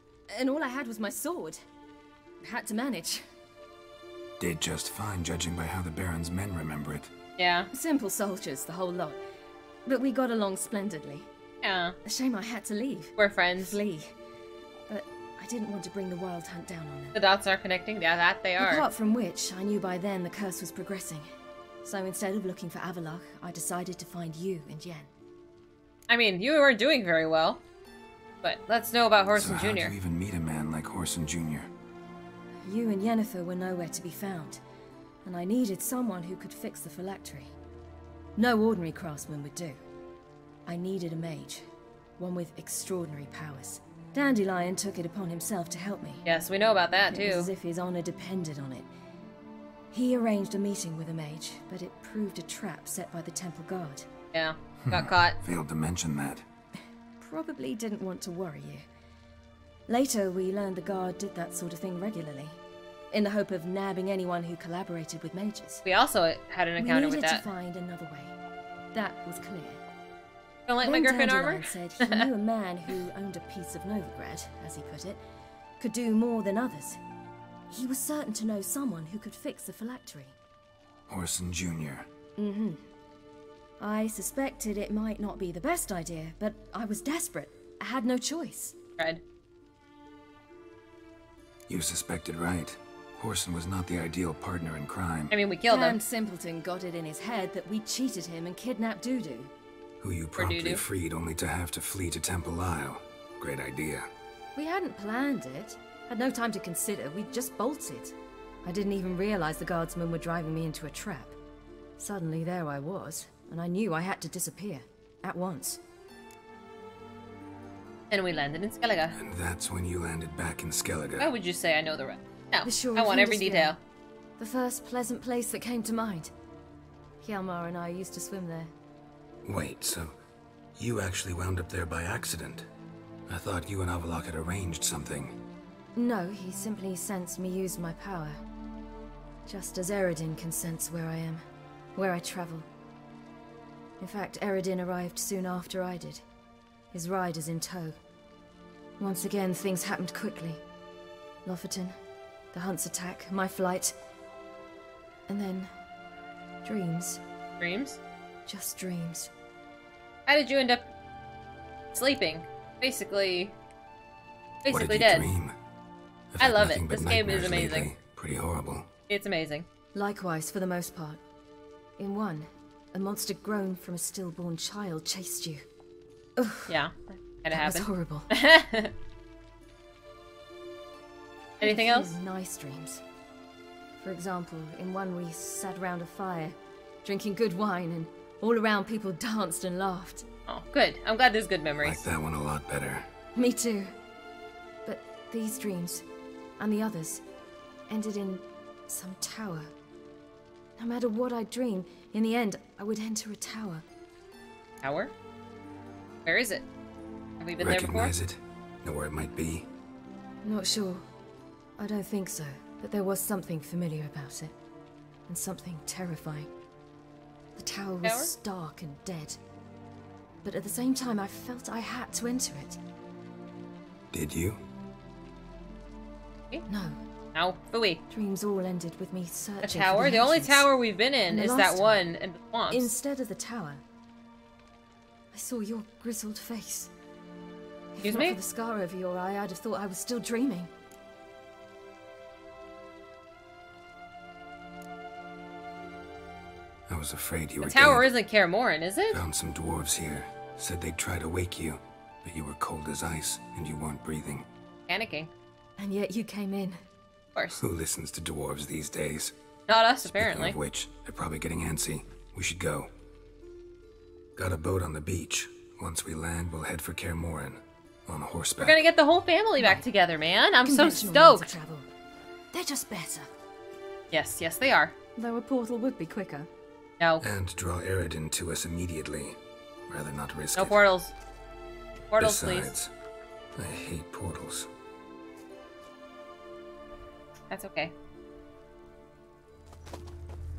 And all I had was my sword. Had to manage. Did just fine, judging by how the Baron's men remember it. Yeah. Simple soldiers, the whole lot. But we got along splendidly. Yeah. A shame I had to leave. We're friends. Flee. But I didn't want to bring the wild hunt down on them. The dots are connecting. Yeah, that they are. Apart from which, I knew by then the curse was progressing. So instead of looking for Avallac'h, I decided to find you and Yen. I mean, you weren't doing very well. But let's know about Whoreson so Jr. How'd you even meet a man like Whoreson Jr.? You and Yennefer were nowhere to be found, and I needed someone who could fix the phylactery. No ordinary craftsman would do. I needed a mage, one with extraordinary powers. Dandelion took it upon himself to help me. Yes, we know about that It was too. as if his honor depended on it. He arranged a meeting with a mage, but it proved a trap set by the temple guard. Yeah, got caught. Failed to mention that. Probably didn't want to worry you. Later, we learned the guard did that sort of thing regularly, in the hope of nabbing anyone who collaborated with mages. We also had an encounter we with needed that. to find another way. That was clear. Don't like my Then griffin Dandelion armor? said he knew a man who owned a piece of Novigrad, as he put it, could do more than others. He was certain to know someone who could fix the phylactery. Whoreson Jr. Mm-hmm. I suspected it might not be the best idea, but I was desperate. I had no choice. Red. You suspected right. Whoreson was not the ideal partner in crime. I mean, we killed him. And Simpleton got it in his head that we cheated him and kidnapped Dudu. Who you For promptly Dudu. freed only to have to flee to Temple Isle. Great idea. We hadn't planned it. Had no time to consider. We just bolted. I didn't even realize the guardsmen were driving me into a trap. Suddenly, there I was, and I knew I had to disappear. At once. And we landed in Skellige. And that's when you landed back in Skellige. Why would you say I know the rest? No, The shore I want every detail. The first pleasant place that came to mind. Hjalmar and I used to swim there. Wait, so you actually wound up there by accident? I thought you and Avallac'h had arranged something. No, he simply sensed me use my power. Just as Eredin can sense where I am, where I travel. In fact, Eredin arrived soon after I did, his riders in tow. Once again, things happened quickly. Lofoten, the hunt's attack, my flight. And then... dreams. Dreams? Just dreams. How did you end up sleeping? Basically, what basically did you dead. dream? I've I had love nothing it. but This game is nightmares amazing. lately. Pretty horrible. It's amazing. Likewise, for the most part. In one, a monster grown from a stillborn child chased you. Ugh. Yeah, it That was horrible. Anything else? Nice dreams. For example, in one we sat around a fire, drinking good wine, and all around people danced and laughed. Oh, good. I'm glad there's good memories. Like that one a lot better. Me too. But these dreams, and the others, ended in some tower. No matter what I dream, in the end, I would enter a tower. Tower? Where is it? Have we been there before? Recognize it? Know where it might be? Not sure. I don't think so, but there was something familiar about it. And something terrifying. The tower was Tower? stark and dead. But at the same time, I felt I had to enter it. Did you? Eh? No. No, Fooey. Dreams all ended with me A searching for tower? The only tower we've been in is that one in the swamps. Instead of the tower, I saw your grizzled face. If Excuse not me? for the scar over your eye, I'd have thought I was still dreaming. I was afraid you the were tower dead. isn't Kaer is it? Found some dwarves here. Said they'd try to wake you, but you were cold as ice and you weren't breathing. Panicking. And yet you came in. Of course. Who listens to dwarves these days? Not us, Speaking apparently. of which, they're probably getting antsy. We should go. Got a boat on the beach. Once we land, we'll head for Kaer Morhen. On We're gonna get the whole family back together, man. I'm so Conventional means of stoked. travel. They're just better. Yes, yes, they are. Though a portal would be quicker. No. And draw Eredin to us immediately. Rather not risk No it. portals. Portals, please. Besides, I hate portals. That's okay.